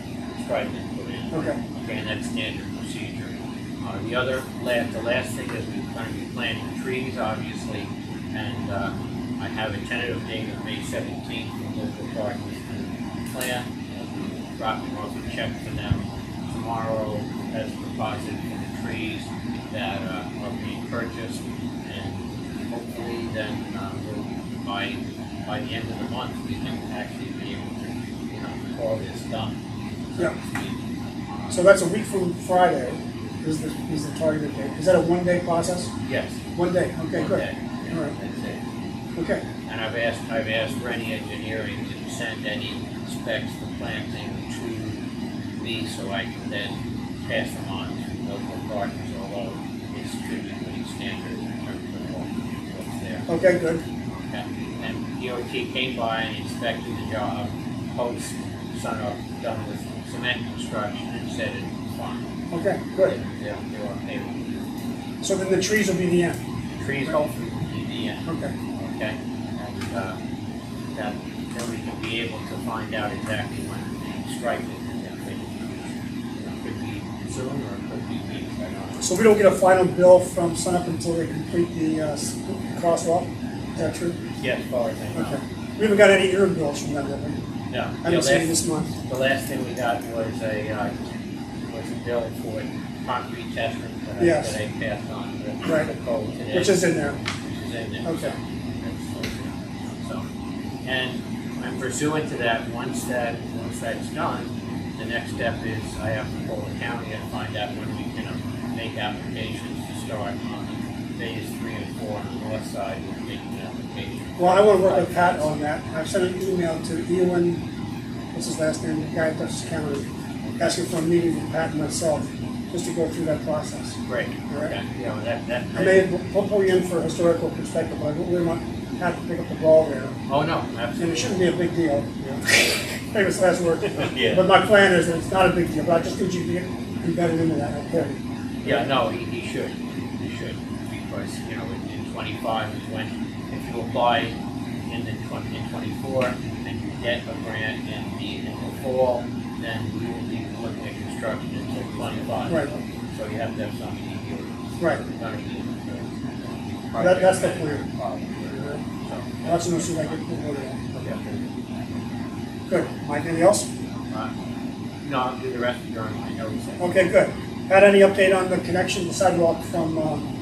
striped and put in. Okay, Okay, and that's standard procedure. Uh, the other, last, the last thing is we're gonna be planting trees, obviously, and, uh, I have a tentative date of May seventeenth for local park to plant. and Dropping off a check for them tomorrow as deposit for the trees that, uh, are being purchased. And hopefully then, uh, we'll, by, by the end of the month, we can actually be able to, you know, call this done. yeah. So that's a week from Friday is the, is the targeted date. Is that a one-day process? Yes. One day, okay, one good. day. All right. That's it. Okay, And I've asked, I've asked Rennie Engineering to send any specs for planting to me so I can then pass them on to local partners, although it's strictly pretty standard in terms of what- what's there. okay, good. Okay. And DOT came by and inspected the job, post sunup, done with cement construction and said it's fine. Okay, good. They're, they're okay with So then the trees will be the end. it. Trees hopefully will be the end. Okay. Okay, and, uh, that, then we can be able to find out exactly when the strike is, that thing. Could be soon or could be weeks, I don't know. So we don't get a final bill from sunup until they complete the uh, s- crosswalk? Is that true? Yeah, as far as I Okay. know. We haven't got any interim bills from them, have we? No, the I haven't seen any last- this month. The last thing we got was a, uh, was a bill for concrete testing that I, Yes. that I passed on to Right. the code today. Which is in there. which is in there. Okay. So, and and pursuant to that, once that, once that's done, the next step is I have to call the county and find out when we can uh, make applications to start on phase three and four on the north side with making applications. Well, I want to work with Pat on that. I've sent an email to Ewan, what's his last name, the guy at Dutchess County, asking for a meeting with Pat and myself, just to go through that process. Great, All right. okay, yeah, well, that, that. I may put you in for historical perspective, but I don't really want Pat to pick up the ball there. Oh, no, And it absolutely. shouldn't be a big deal. Famous last word. Yeah. But my plan is that it's not a big deal, but I just need you to get embedded into that, okay? Yeah, no, he, he should, he should, because, you know, in, in twenty-five is when, if you apply in the twenty, in twenty-four, and you get a grant in the, in the fall, then you will be looking at construction until twenty-five. Right. So you have to have something to do. Right. That- that's the plan. So, That's an issue that I get pulled over on. okay. Good. Mike, anything else? Uh, No, I'll do the rest of your, I know you said. Okay, good. Had any update on the connection, the sidewalk from, uh,